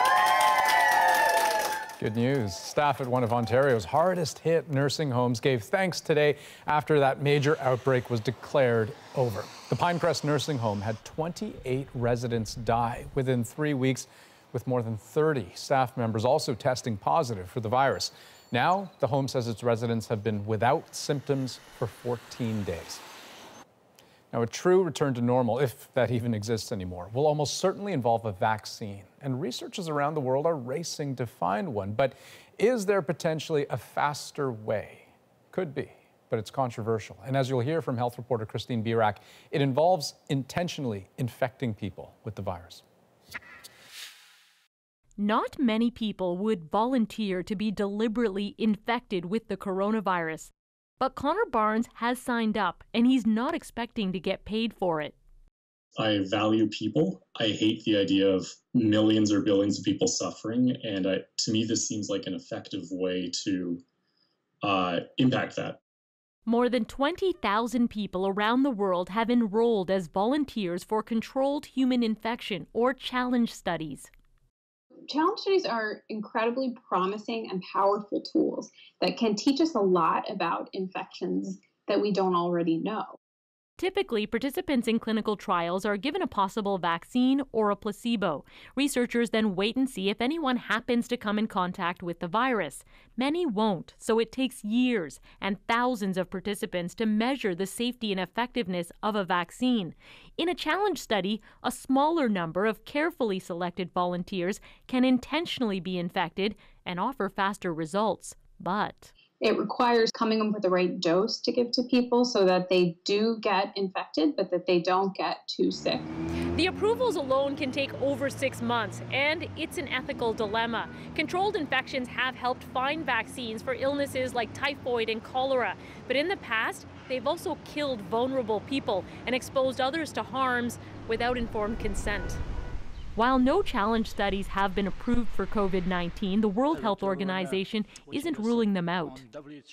Good news. Staff at one of Ontario's hardest hit nursing homes gave thanks today after that major outbreak was declared over. The Pinecrest Nursing Home had 28 residents die within three weeks, with more than 30 staff members also testing positive for the virus. Now, the home says its residents have been without symptoms for 14 days. Now, a true return to normal, if that even exists anymore, will almost certainly involve a vaccine. And researchers around the world are racing to find one. But is there potentially a faster way? Could be, but it's controversial. And as you'll hear from health reporter Christine Birak, it involves intentionally infecting people with the virus. Not many people would volunteer to be deliberately infected with the coronavirus. But Connor Barnes has signed up and he's not expecting to get paid for it. I value people. I hate the idea of millions or billions of people suffering. And I, to me, this seems like an effective way to uh, impact that. More than 20,000 people around the world have enrolled as volunteers for controlled human infection or challenge studies challenge studies are incredibly promising and powerful tools that can teach us a lot about infections that we don't already know. Typically, participants in clinical trials are given a possible vaccine or a placebo. Researchers then wait and see if anyone happens to come in contact with the virus. Many won't, so it takes years and thousands of participants to measure the safety and effectiveness of a vaccine. In a challenge study, a smaller number of carefully selected volunteers can intentionally be infected and offer faster results. But it requires coming up with the right dose to give to people so that they do get infected, but that they don't get too sick. The approvals alone can take over six months, and it's an ethical dilemma. Controlled infections have helped find vaccines for illnesses like typhoid and cholera, but in the past, they've also killed vulnerable people and exposed others to harms without informed consent. While no challenge studies have been approved for COVID 19, the World Health Organization isn't ruling them out.